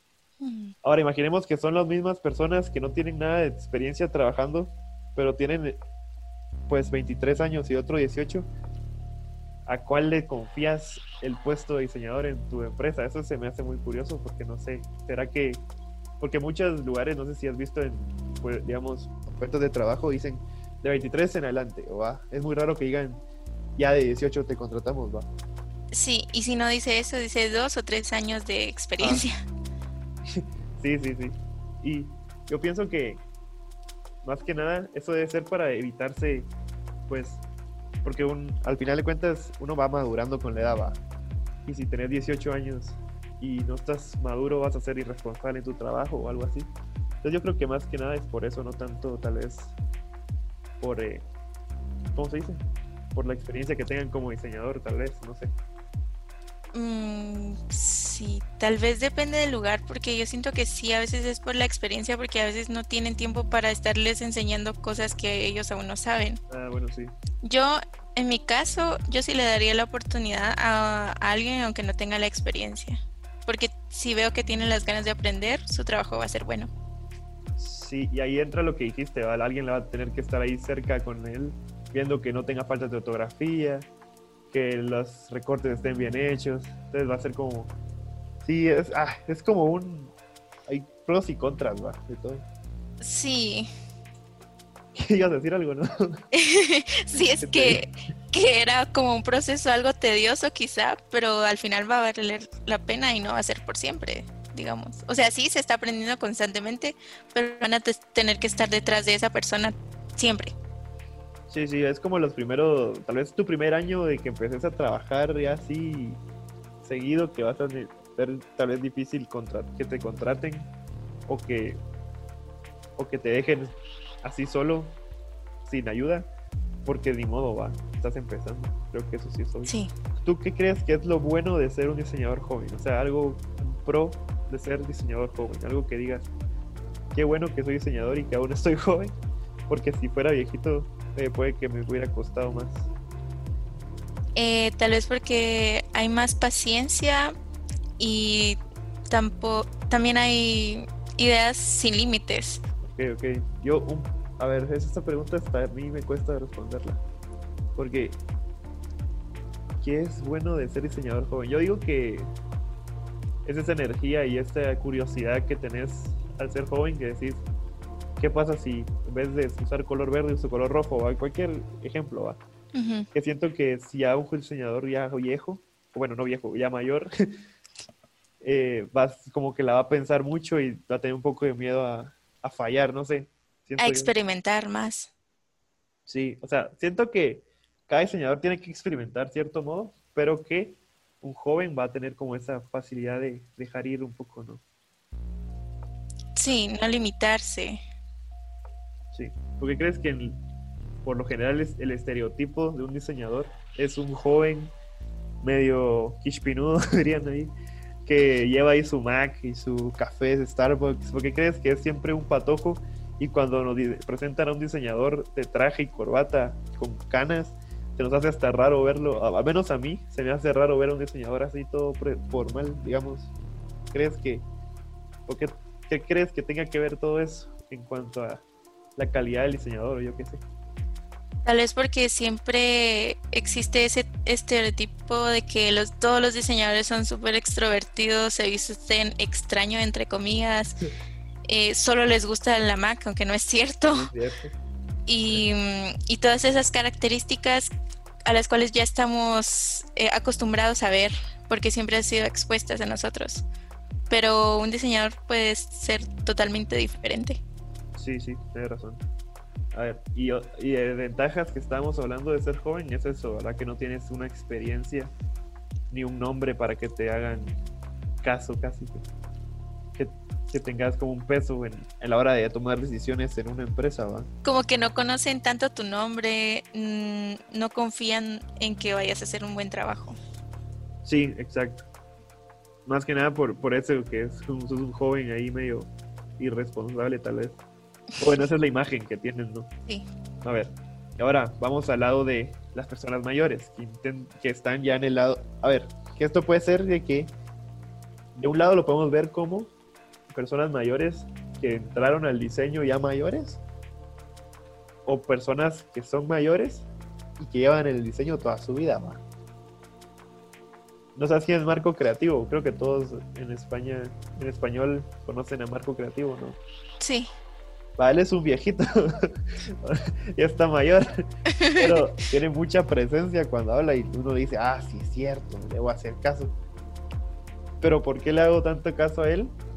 Mm. Ahora imaginemos que son las mismas personas que no tienen nada de experiencia trabajando, pero tienen pues 23 años y otro 18 a cuál le confías el puesto de diseñador en tu empresa. Eso se me hace muy curioso porque no sé, ¿será que...? Porque muchos lugares, no sé si has visto en, pues, digamos, ofertas de trabajo, dicen de 23 en adelante, o va. Es muy raro que digan, ya de 18 te contratamos, va. Sí, y si no dice eso, dice dos o tres años de experiencia. Ah. sí, sí, sí. Y yo pienso que, más que nada, eso debe ser para evitarse, pues, porque un, al final de cuentas uno va madurando con la edad, va. Y si tenés 18 años y no estás maduro, vas a ser irresponsable en tu trabajo o algo así. Entonces yo creo que más que nada es por eso, no tanto tal vez por, eh, ¿cómo se dice? Por la experiencia que tengan como diseñador, tal vez, no sé. Mm, sí, tal vez depende del lugar, porque yo siento que sí, a veces es por la experiencia, porque a veces no tienen tiempo para estarles enseñando cosas que ellos aún no saben. Ah, bueno, sí. Yo, en mi caso, yo sí le daría la oportunidad a, alguien aunque no tenga la experiencia, porque si veo que tiene las ganas de aprender, su trabajo va a ser bueno. Sí, y ahí entra lo que dijiste, ¿vale? Alguien le va a tener que estar ahí cerca con él, viendo que no tenga falta de ortografía, que los recortes estén bien hechos. Entonces va a ser como. Sí, es, ah, es como un. Hay pros y contras, va, de todo. Sí. Ibas a decir algo, ¿no? sí, es que, que era como un proceso algo tedioso, quizá, pero al final va a valer la pena y no va a ser por siempre digamos. O sea, sí se está aprendiendo constantemente, pero van a tener que estar detrás de esa persona siempre. Sí, sí, es como los primeros, tal vez tu primer año de que empeces a trabajar ya así seguido, que vas a ser tal vez difícil que te contraten o que, o que te dejen así solo, sin ayuda, porque ni modo va, estás empezando. Creo que eso sí es obvio. Sí. ¿Tú qué crees que es lo bueno de ser un diseñador joven? O sea, algo pro de ser diseñador joven, algo que digas, qué bueno que soy diseñador y que aún estoy joven, porque si fuera viejito eh, puede que me hubiera costado más. Eh, tal vez porque hay más paciencia y tampoco, también hay ideas sin límites. Ok, ok. Yo, a ver, esta pregunta hasta a mí me cuesta responderla. Porque, ¿qué es bueno de ser diseñador joven? Yo digo que es esa energía y esta curiosidad que tenés al ser joven que decís, ¿qué pasa si en vez de usar color verde uso color rojo? ¿va? Cualquier ejemplo, ¿va? Que siento que si a un diseñador ya viejo, bueno, no viejo, ya mayor, eh, vas como que la va a pensar mucho y va a tener un poco de miedo a, fallar, no sé. a experimentar más. Sí, o sea, siento que cada diseñador tiene que experimentar cierto modo, pero que un joven va a tener como esa facilidad de dejar ir un poco, ¿no? Sí, no limitarse. Sí, porque crees que por lo general es el estereotipo de un diseñador es un joven medio quishpinudo, dirían ahí, que lleva ahí su Mac y su café de Starbucks? ¿Por qué crees que es siempre un patojo y cuando nos presentan a un diseñador de traje y corbata con canas, se nos hace hasta raro verlo, al menos a mí se me hace raro ver a un diseñador así todo formal, digamos. ¿Crees que, por qué, qué crees que tenga que ver todo eso en cuanto a la calidad del diseñador yo qué sé? Tal vez porque siempre existe ese estereotipo de que los, todos los diseñadores son súper extrovertidos, se visten extraño entre comillas, eh, solo les gusta la Mac, aunque no es cierto. Y, y, todas esas características a las cuales ya estamos eh, acostumbrados a ver, porque siempre han sido expuestas a nosotros. Pero un diseñador puede ser totalmente diferente. Sí, sí, tienes razón. A ver, y, y de ventajas que estábamos hablando de ser joven es eso, ¿verdad? Que no tienes una experiencia ni un nombre para que te hagan caso casi. Que, que tengas como un peso en, en, la hora de tomar decisiones en una empresa, ¿va? Como que no conocen tanto tu nombre, mmm, no confían en que vayas a hacer un buen trabajo. Sí, exacto. Más que nada por, por eso que es, sos un joven ahí medio irresponsable tal vez. Bueno, esa es la imagen que tienen, ¿no? Sí. A ver, ahora vamos al lado de las personas mayores, que, que están ya en el lado... A ver, que esto puede ser de que de un lado lo podemos ver como personas mayores que entraron al diseño ya mayores, o personas que son mayores y que llevan el diseño toda su vida. No sabes quién es Marco Creativo, creo que todos en España, en español, conocen a Marco Creativo, ¿no? Sí. Vale, es un viejito, ya está mayor, pero tiene mucha presencia cuando habla y uno dice, ah, sí es cierto, le voy a hacer caso. Pero ¿por qué le hago tanto caso a él?